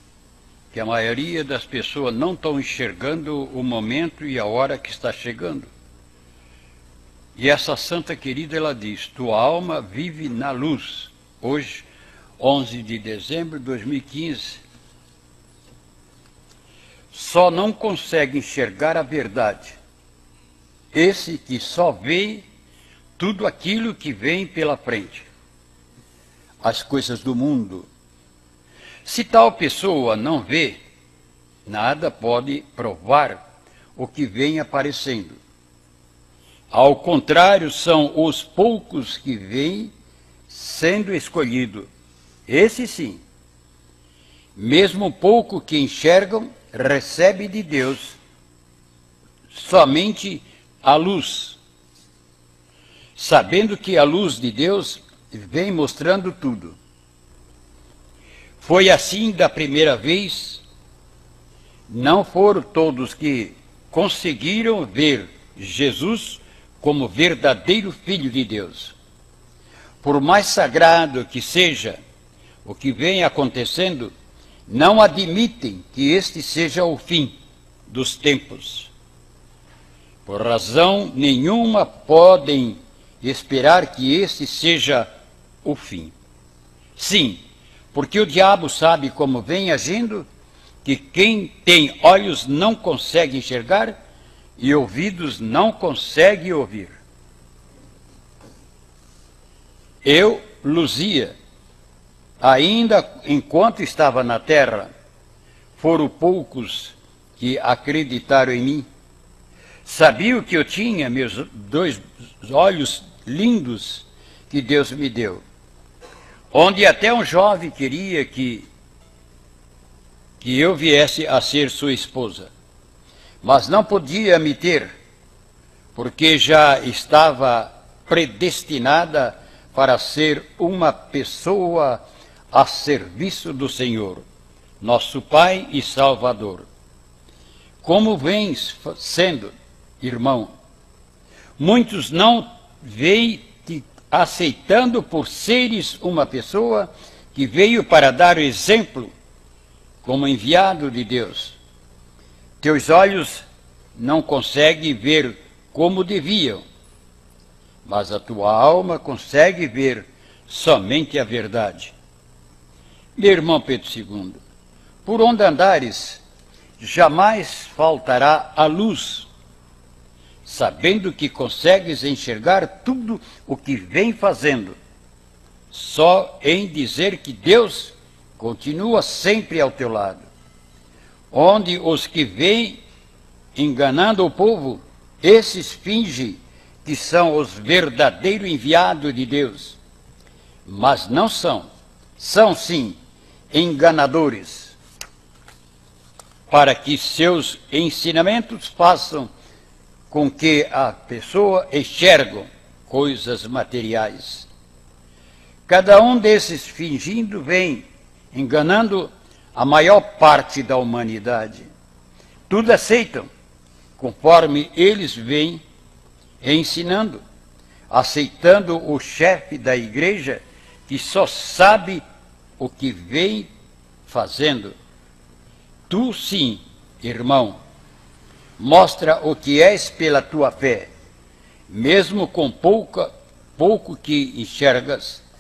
que a maioria das pessoas não estão enxergando o momento e a hora que está chegando. E essa santa querida ela diz: "Tua alma vive na luz". Hoje, 11 de dezembro de 2015, só não consegue enxergar a verdade. Esse que só vê tudo aquilo que vem pela frente as coisas do mundo. Se tal pessoa não vê, nada pode provar o que vem aparecendo. Ao contrário, são os poucos que vêm sendo escolhidos. Esse sim. Mesmo pouco que enxergam, recebe de Deus somente a luz, sabendo que a luz de Deus vem mostrando tudo. Foi assim da primeira vez, não foram todos que conseguiram ver Jesus como verdadeiro Filho de Deus. Por mais sagrado que seja o que vem acontecendo, não admitem que este seja o fim dos tempos. Por razão nenhuma podem esperar que este seja o fim. Sim, porque o diabo sabe como vem agindo, que quem tem olhos não consegue enxergar e ouvidos não consegue ouvir. Eu, Luzia, ainda enquanto estava na terra, foram poucos que acreditaram em mim. Sabiam que eu tinha meus dois olhos lindos que Deus me deu onde até um jovem queria que, que eu viesse a ser sua esposa, mas não podia me ter, porque já estava predestinada para ser uma pessoa a serviço do Senhor, nosso Pai e Salvador. Como vens sendo, irmão? Muitos não veem aceitando por seres uma pessoa que veio para dar o exemplo como enviado de Deus. Teus olhos não conseguem ver como deviam, mas a tua alma consegue ver somente a verdade. Meu irmão Pedro II, por onde andares, jamais faltará a luz sabendo que consegues enxergar tudo o que vem fazendo, só em dizer que Deus continua sempre ao teu lado. Onde os que vêm enganando o povo, esses fingem que são os verdadeiros enviados de Deus, mas não são, são sim enganadores, para que seus ensinamentos façam com que a pessoa enxerga coisas materiais. Cada um desses fingindo vem enganando a maior parte da humanidade. Tudo aceitam, conforme eles vêm ensinando, aceitando o chefe da igreja que só sabe o que vem fazendo. Tu sim, irmão, mostra o que és pela tua fé, mesmo com pouca, pouco que enxergas,